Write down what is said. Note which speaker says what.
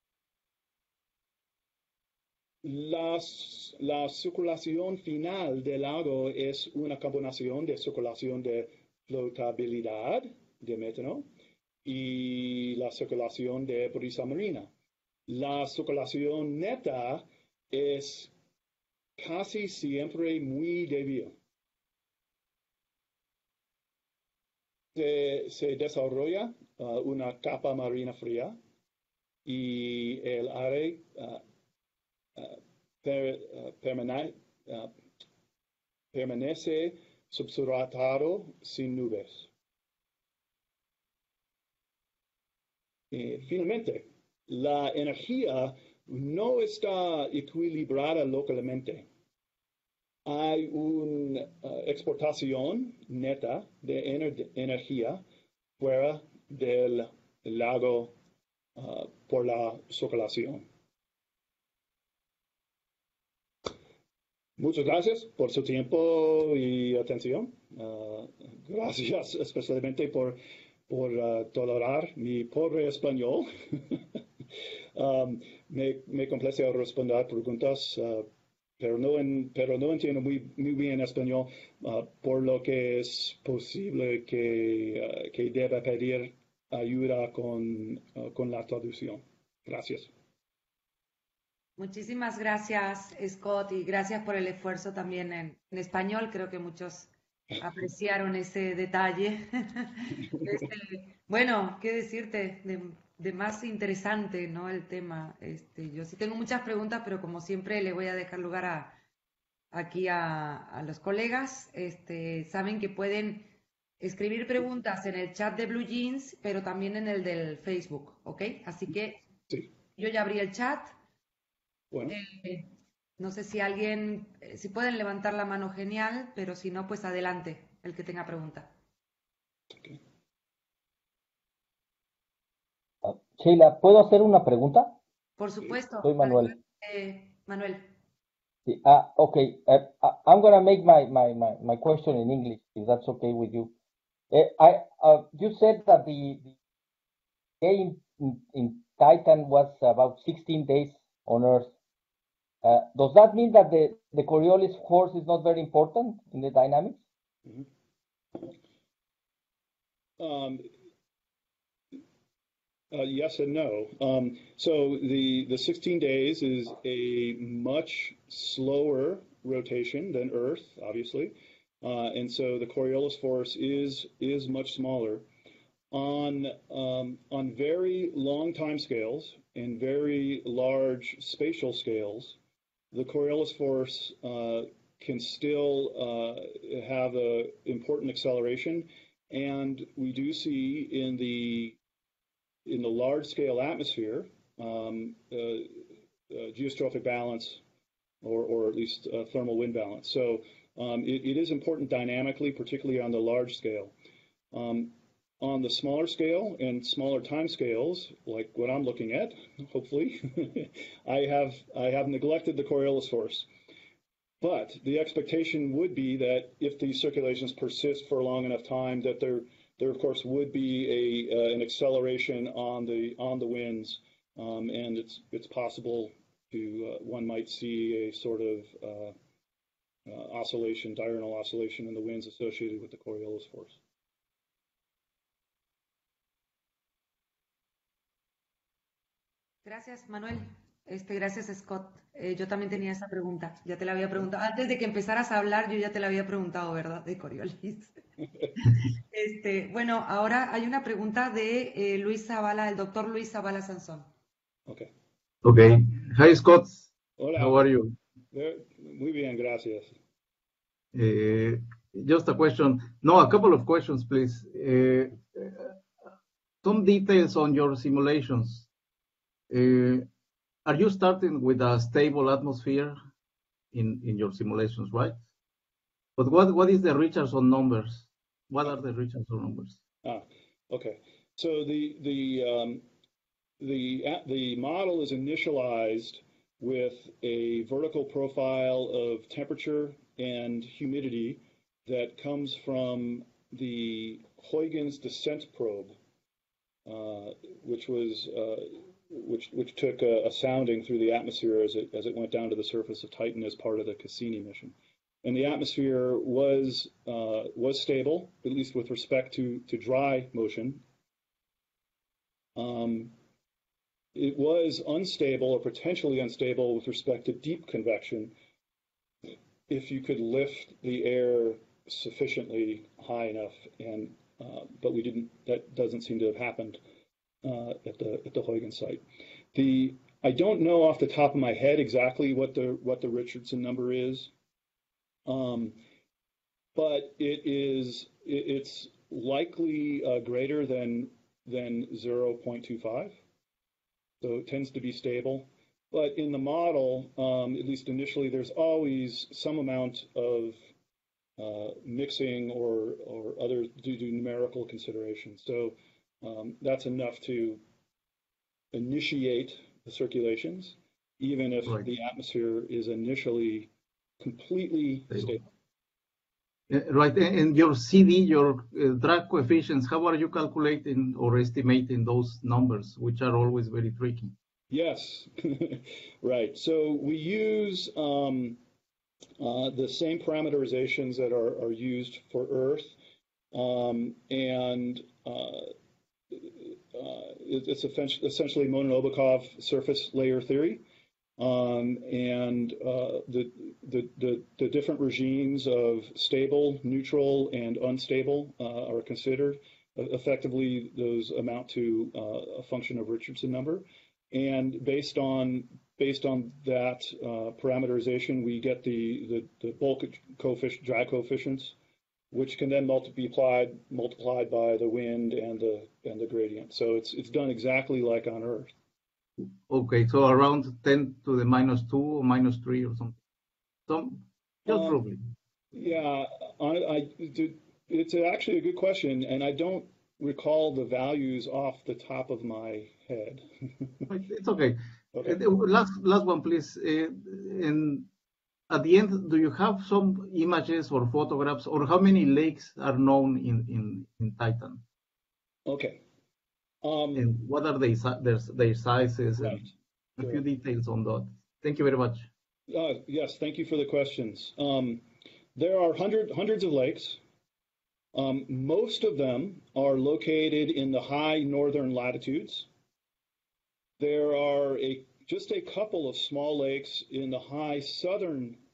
Speaker 1: la circulación final del lago es una combinación de circulación de flotabilidad de metano y la circulación de brisa marina. La circulación neta es casi siempre muy débil. Se, desarrolla uh, una capa marina fría y el aire uh, Uh, uh, permanece subsuratado sin nubes. finalmente, la energía no está equilibrada localmente. Hay una uh, exportación neta de energía fuera del lago por la circulación. Muchas gracias por su tiempo y atención. Ah, gracias especialmente por, por uh, tolerar mi pobre español. um, me, me complace responder preguntas, uh, pero, no en, pero no entiendo muy, muy bien español, uh, por lo que es posible que, que deba pedir ayuda con, con la traducción. Gracias.
Speaker 2: Muchísimas gracias, Scott, y gracias por el esfuerzo también en, español. Creo que muchos apreciaron ese detalle. Este, bueno, qué decirte, de, más interesante, ¿no? El tema. Este, yo sí tengo muchas preguntas, pero como siempre le voy a dejar lugar a, aquí a, los colegas. Este, saben que pueden escribir preguntas en el chat de Blue Jeans, pero también en el del Facebook, ¿ok? Así que yo ya abrí el chat. Eh, no sé si alguien, eh, si pueden levantar la mano, genial, pero si no, pues adelante, el que tenga pregunta.
Speaker 3: Sheila, ¿puedo hacer una pregunta?
Speaker 2: Por supuesto.
Speaker 3: Soy Manuel.
Speaker 2: Eh, Manuel.
Speaker 3: Sí, ah, okay. Uh, I'm going to make my, my, my, my question in English, if that's okay with you. I, uh, you said that the, the day in, in Titan was about 16 days on Earth. Uh, does that mean that the, the Coriolis force is not very important in the dynamics?
Speaker 1: Mm -hmm. um, uh, yes and no. Um, so the, the 16 days is a much slower rotation than Earth, obviously. Uh, and so the Coriolis force is, is much smaller. On, um, on very long time scales and very large spatial scales, the Coriolis force uh, can still uh, have an important acceleration, and we do see in the in the large scale atmosphere um, uh, uh geostrophic balance, or or at least uh, thermal wind balance. So um, it, it is important dynamically, particularly on the large scale. Um, on the smaller scale and smaller time scales, like what I'm looking at, hopefully, I have I have neglected the Coriolis force. But the expectation would be that if these circulations persist for a long enough time, that there there of course would be a uh, an acceleration on the on the winds, um, and it's it's possible to uh, one might see a sort of uh, uh oscillation, diurnal oscillation in the winds associated with the Coriolis force.
Speaker 2: Gracias, Manuel. Este, gracias, Scott. Eh, yo también tenía esa pregunta. Ya te la había preguntado. Antes de que empezaras a hablar, yo ya te la había preguntado, ¿verdad? De Coriolis. este, bueno, ahora hay una pregunta de eh, Luis Zavala, el doctor Luis Zavala Sansón.
Speaker 1: Okay.
Speaker 4: Okay. Hi, Scott.
Speaker 1: Hola.
Speaker 4: How are you?
Speaker 1: Muy bien, gracias.
Speaker 4: Uh, just a question. No, a couple of questions, please. Uh, some details on your simulations. Uh, are you starting with a stable atmosphere in, in your simulations, right? But what, what is the Richardson numbers? What are the Richardson numbers?
Speaker 1: Ah, okay. So the the um, the the model is initialized with a vertical profile of temperature and humidity that comes from the Huygens descent probe, uh, which was uh, which which took a, a, sounding through the atmosphere as it as it went down to the surface of Titan as part of the Cassini mission. And the atmosphere was uh, was stable, at least with respect to to dry motion. Um, it was unstable or potentially unstable with respect to deep convection if you could lift the air sufficiently high enough and uh, but we didn't that doesn't seem to have happened uh, at the at the Huygens site the I don't know off the top of my head exactly what the what the Richardson number is um, but it is it's likely uh, greater than than 0.25 so it tends to be stable but in the model, um, at least initially, there's always some amount of uh, mixing or, or other due to numerical considerations. So um, that's enough to initiate the circulations, even if right. the atmosphere is initially completely stable.
Speaker 4: Right, and your CD, your uh, drag coefficients, how are you calculating or estimating those numbers, which are always very tricky?
Speaker 1: Yes, right. So we use um, uh, the same parameterizations that are, are used for Earth, um, and uh, uh, it's essentially Mononobakov surface layer theory. Um, and uh, the, the, the, the, different regimes of stable, neutral, and unstable uh, are considered. Effectively, those amount to uh, a function of Richardson number. And based on based on that uh, parameterization, we get the, the, the bulk coefficient, drag coefficients, which can then be applied, multiplied by the wind and the and the gradient. So it's it's done exactly like on Earth.
Speaker 4: Okay, so around 10 to the minus 2 or minus 3 or something. Some, just um, roughly.
Speaker 1: Yeah, I, I, it's actually a good question, and I don't recall the values off the top of my head.
Speaker 4: it's okay. okay. Uh, last last one, please. Uh, and at the end, do you have some images or photographs, or how many lakes are known in in, in Titan?
Speaker 1: Okay.
Speaker 4: Um, and what are they, their their sizes right. and a few details on that? Thank you very much.
Speaker 1: Uh, yes, thank you for the questions. Um, there are hundred, hundreds of lakes. Um, most of them are located in the high northern latitudes. There are a, just a couple of small lakes in the high southern